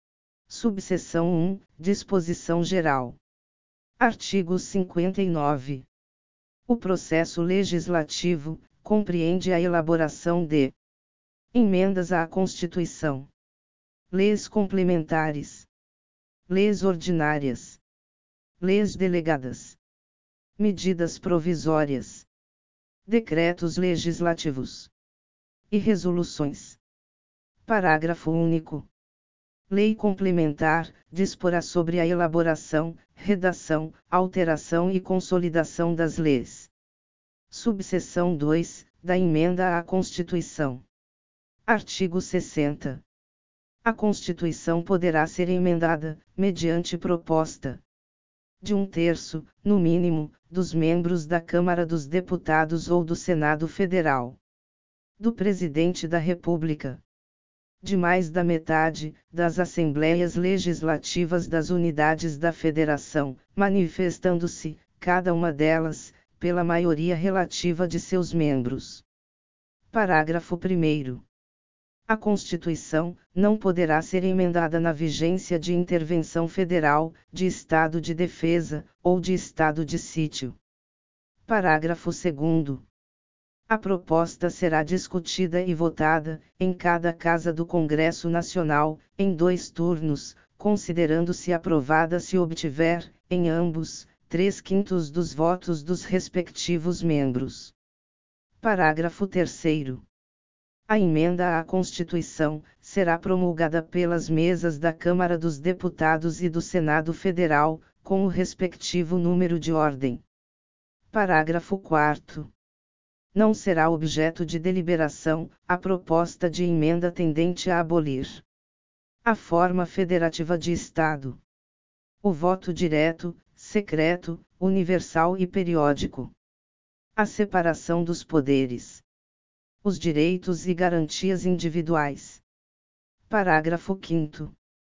Subseção 1, Disposição Geral. Artigo 59. O processo legislativo compreende a elaboração de emendas à Constituição, leis complementares, leis ordinárias, leis delegadas, medidas provisórias, decretos legislativos e resoluções. Parágrafo único. Lei complementar disporá sobre a elaboração, redação, alteração e consolidação das leis. Subseção 2 da Emenda à Constituição. Artigo 60. A Constituição poderá ser emendada, mediante proposta de um terço, no mínimo, dos membros da Câmara dos Deputados ou do Senado Federal, do Presidente da República, de mais da metade, das Assembleias Legislativas das Unidades da Federação, manifestando-se, cada uma delas, pela maioria relativa de seus membros. Parágrafo 1. A Constituição não poderá ser emendada na vigência de intervenção federal, de estado de defesa, ou de estado de sítio. Parágrafo 2. A proposta será discutida e votada, em cada casa do Congresso Nacional, em dois turnos, considerando-se aprovada se obtiver, em ambos, três quintos dos votos dos respectivos membros. Parágrafo 3. A emenda à Constituição será promulgada pelas mesas da Câmara dos Deputados e do Senado Federal, com o respectivo número de ordem. Parágrafo 4. Não será objeto de deliberação a proposta de emenda tendente a abolir a forma federativa de Estado. O voto direto, secreto, universal e periódico. A separação dos poderes os direitos e garantias individuais. Parágrafo 5.